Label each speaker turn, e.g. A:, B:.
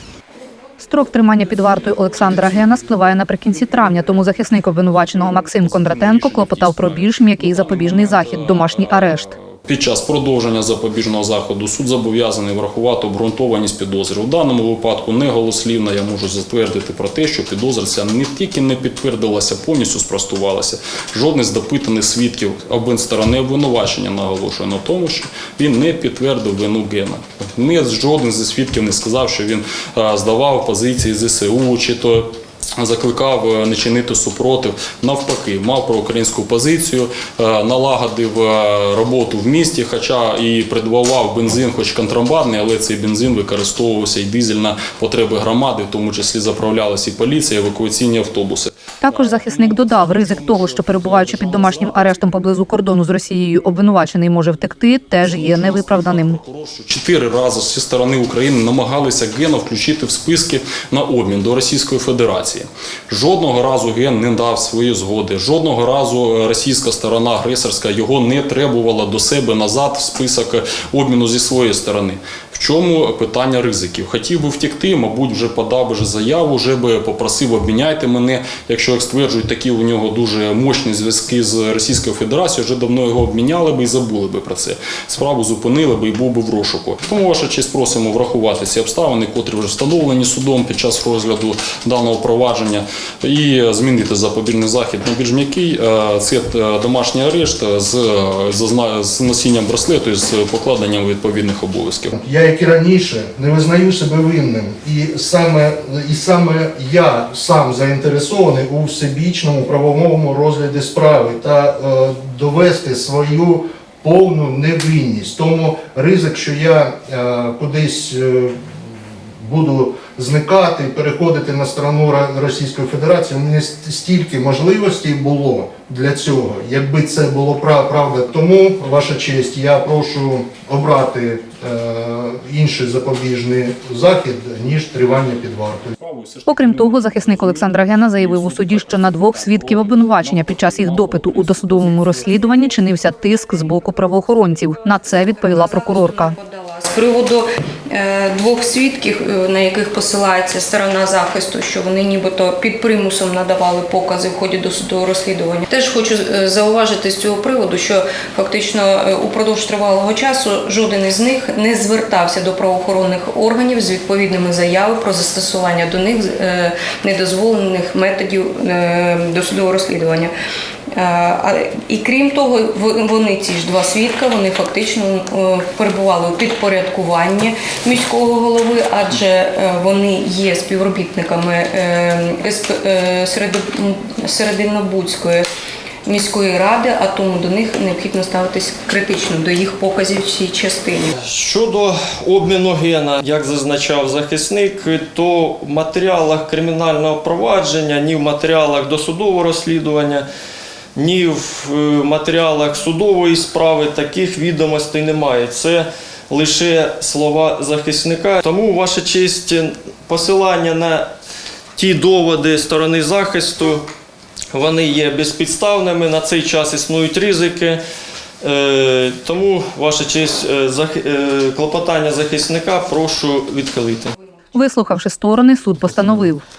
A: Строк тримання під вартою Олександра Гена спливає наприкінці травня, тому захисник обвинуваченого Максим Кондратенко клопотав про більш м'який запобіжний захід – домашній арешт.
B: Під час продовження запобіжного заходу суд зобов'язаний врахувати обґрунтованість підозри. У даному випадку не голослівно я можу затвердити про те, що підозриця не тільки не підтвердилася, повністю спростувалася. Жодний з допитаних свідків обидві сторони обвинувачення наголошує на тому, що він не підтвердив вину Гена. Жоден зі свідків не сказав, що він здавав позиції ЗСУ чи то закликав е, не чинити супротив. Навпаки, мав проукраїнську позицію, е, налагодив е, роботу в місті, хоча і придбавав бензин, хоч контрабандний, але цей бензин використовувався і дизель на потреби громади, в тому числі заправлялася і поліція, і евакуаційні автобуси.
A: Також захисник додав, ризик того, що перебуваючи під домашнім арештом поблизу кордону з Росією, обвинувачений може втекти, теж є невиправданим.
B: Чотири рази зі сторони України намагалися Гена включити в списки на обмін до Російської Федерації. Жодного разу Ген не дав свої згоди. Жодного разу е, російська сторона агресорська його не требувала до себе назад в список обміну зі своєї сторони. Чому питання ризиків? Хотів би втекти, мабуть, вже подав би заяву, вже би попросив обміняйте мене. Якщо як стверджують, такі у нього дуже мощні зв'язки з Російською Федерацією, вже давно його обміняли би і забули би про це. Справу зупинили би і був би в розшуку. Тому ваша честь просимо врахувати ці обставини, котрі вже встановлені судом під час розгляду даного провадження, і змінити запобіжний захід на більш м'який. Е, Це е, домашній арешт з, зазна- з носінням браслету і з покладенням відповідних обов'язків.
C: Я, як і раніше, не визнаю себе винним, і саме, і саме я сам заінтересований у всебічному правовому розгляді справи та е, довести свою повну невинність. Тому ризик, що я е, кудись е, буду зникати, переходити на сторону Російської Федерації, ст- стільки можливостей було для цього, якби це було пра- правда. Тому, ваша честь, я прошу обрати е, інший запобіжний захід, ніж тривання під вартою.
A: Окрім того, захисник Олександра Гена заявив у суді, що на двох свідків обвинувачення під час їх допиту у досудовому розслідуванні чинився тиск з боку правоохоронців. На це відповіла прокурорка.
D: З приводу е, двох свідків, е, на яких посилається сторона захисту, що вони нібито під примусом надавали покази в ході досудового розслідування. Теж хочу е, зауважити з цього приводу, що фактично упродовж тривалого часу жоден із них не звертався до правоохоронних органів з відповідними заявами про застосування до них недозволених методів досудового розслідування. Е, І крім того, вони ці ж два свідка, вони фактично е, перебували у підпорядкуванні міського голови, адже е, вони є співробітниками СП Серединобудської міської ради, а тому до них необхідно ставитись критично до їх показів в цій частині.
E: Щодо обміну гена, як зазначав захисник, то в матеріалах кримінального провадження, ні в матеріалах досудового розслідування, ні в е, матеріалах судової справи таких відомостей немає. Це лише слова захисника. Тому, ваша честь, посилання на ті доводи сторони захисту, вони є безпідставними. На цей час існують ризики. Е, Тому, ваша честь, е, клопотання захисника прошу відхилити.
A: Вислухавши сторони, суд постановив.